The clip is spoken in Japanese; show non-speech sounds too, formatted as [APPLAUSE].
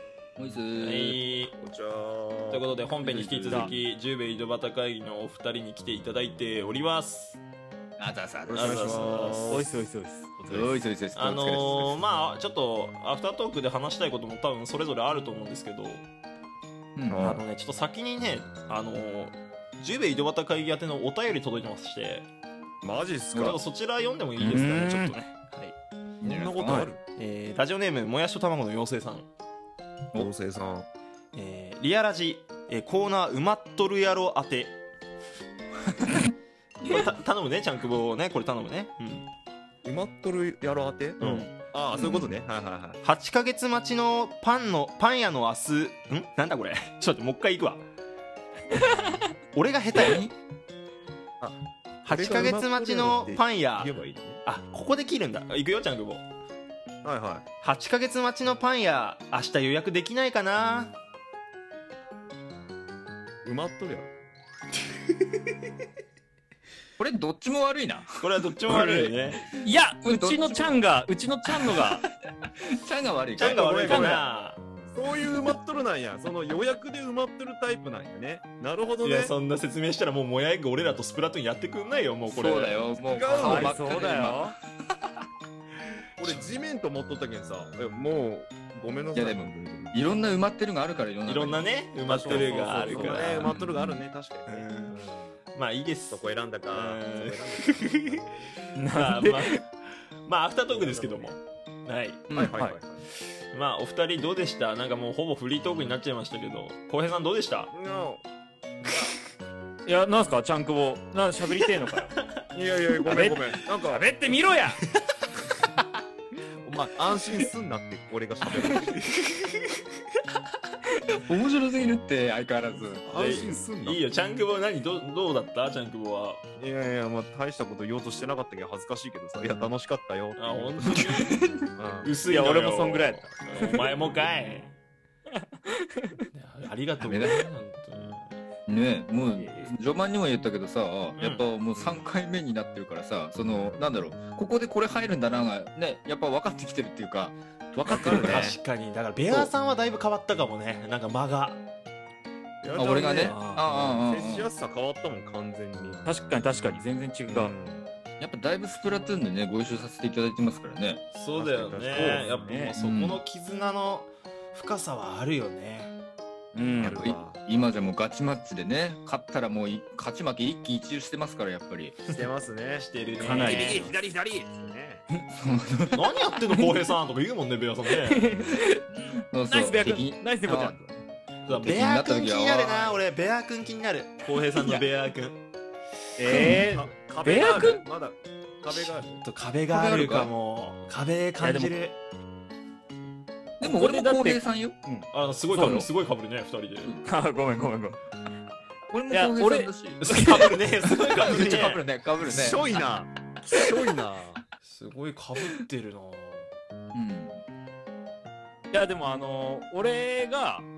おいずはい。こんにちはということで本編に引き続き十兵衛井戸端会議のお二人に来ていただいております。あざあざあざあざあざおいすおいすおおいずいす。おいずおいずあのー、まあちょっとアフタートークで話したいことも多分それぞれあると思うんですけど、うんあのねちょっと先にねあのー、十兵衛井戸端会議宛てのお便り届いてまして、マジっすちょっかとそちら読んでもいいですかうねんちょっとね。はい。そんなことあるえーラジオネームもやしと卵の妖精さん。合成さんえーリアラジ、えーコーナー埋まっとるやろ当 [LAUGHS] てこれた頼むねちゃんくぼねこれ頼むね、埋まっとるやろ当てううんああそういうことねはいはいは8ヶ月待ちのパンのパン屋の明日んなんだこれちょっと待ってもう一回いくわ [LAUGHS] 俺が下手やあ8ヶ月待ちのパン屋い言えばいいねあここで切るんだいくよちゃんくぼはいは8ヶ月待ちのパン屋明日予約できないかな、い埋まっとるやろこれどっちも悪いなこれはどっちも悪いねいや、うちのちゃんが、うちのちゃんのが、ちゃんが悪い [LAUGHS] ちゃんが悪いかごめんなそういう埋まっとるなんやその予約で埋まっとるタイプなんやねなるほどいねやそんな説明したらもうもやエッグ俺らとスプラトゥーンやってくんないよもうこれそうだよもう顔違うの真っ赤でそうだよ。俺地面と思っとったけんさえもうごめんなさいいやでもいろんな埋まってるのがあるからいろんないろんなね埋まってるがあるかそうそうそうらね埋まっとるがあるね確かにねうんまあいいですそこ選んだかうんそこ選んだ [LAUGHS] かまあまあまあアフタートークですけどもはいうんはいはいはいまあお二人どうでしたなんかもうほぼフリートークになっちゃいましたけど浩平さんどうでしたのいや、なんすか、ちゃんくぼ。なん、喋りてえのかよ。 [LAUGHS] いやいやごめんごめんなんか喋ってみろや [LAUGHS] お前安心すんなって俺が [LAUGHS] 喋る [LAUGHS] 面白すぎるって相変わらず安心すんないいよちゃんくぼは何どどうだったちゃんくぼはいやいやまあ大したこと言おうとしてなかったけど恥ずかしいけどさいや楽しかったよあ本当にうん薄いのよいや俺もそんぐらいやお前もかいいやありがとうございます本当にねえもういやいや序盤にも言ったけどさやっぱもう3回目になってるからさそのなんだろうここでこれ入るんだながねやっぱ分かってきてるっていうか分かってるね確かにだからベアさんはだいぶ変わったかもねなんか間があ俺がねああああああ接しあやすさ変わったもん完全に確かに確かに、全然違う。やっぱだいぶスプラトゥーンでねご一緒させていただいてますからねそうだよねやっ確ぱかに確かにもうそこの絆の深さはあるよね、うんや。る [LAUGHS] わ今じゃもうガチマッチでね勝ったらもうい勝ち負け一喜一憂してますからやっぱりしてますねしてるねかなり右左左ね何やってんの浩平さんとか言うもんねベア [LAUGHS] さんねそう [LAUGHS] ナイスベア敵に君。ナイスベアちゃん。ベア君気になるな俺ベア君気になる浩平さんのベア君ちえーか壁があベアるまだ壁があるょっと壁があるかも壁感じるでも俺もこ浩こで平だってさんよあすごいそかうよぶるすごいかぶるね二人で [LAUGHS] あごめんごめんごめん。俺もいや浩平さんだしかぶるねすごいかぶめっるちゃかぶねるねかぶるねしょいなしょいなすごいかぶってるなうんいや、でもあのー、俺が、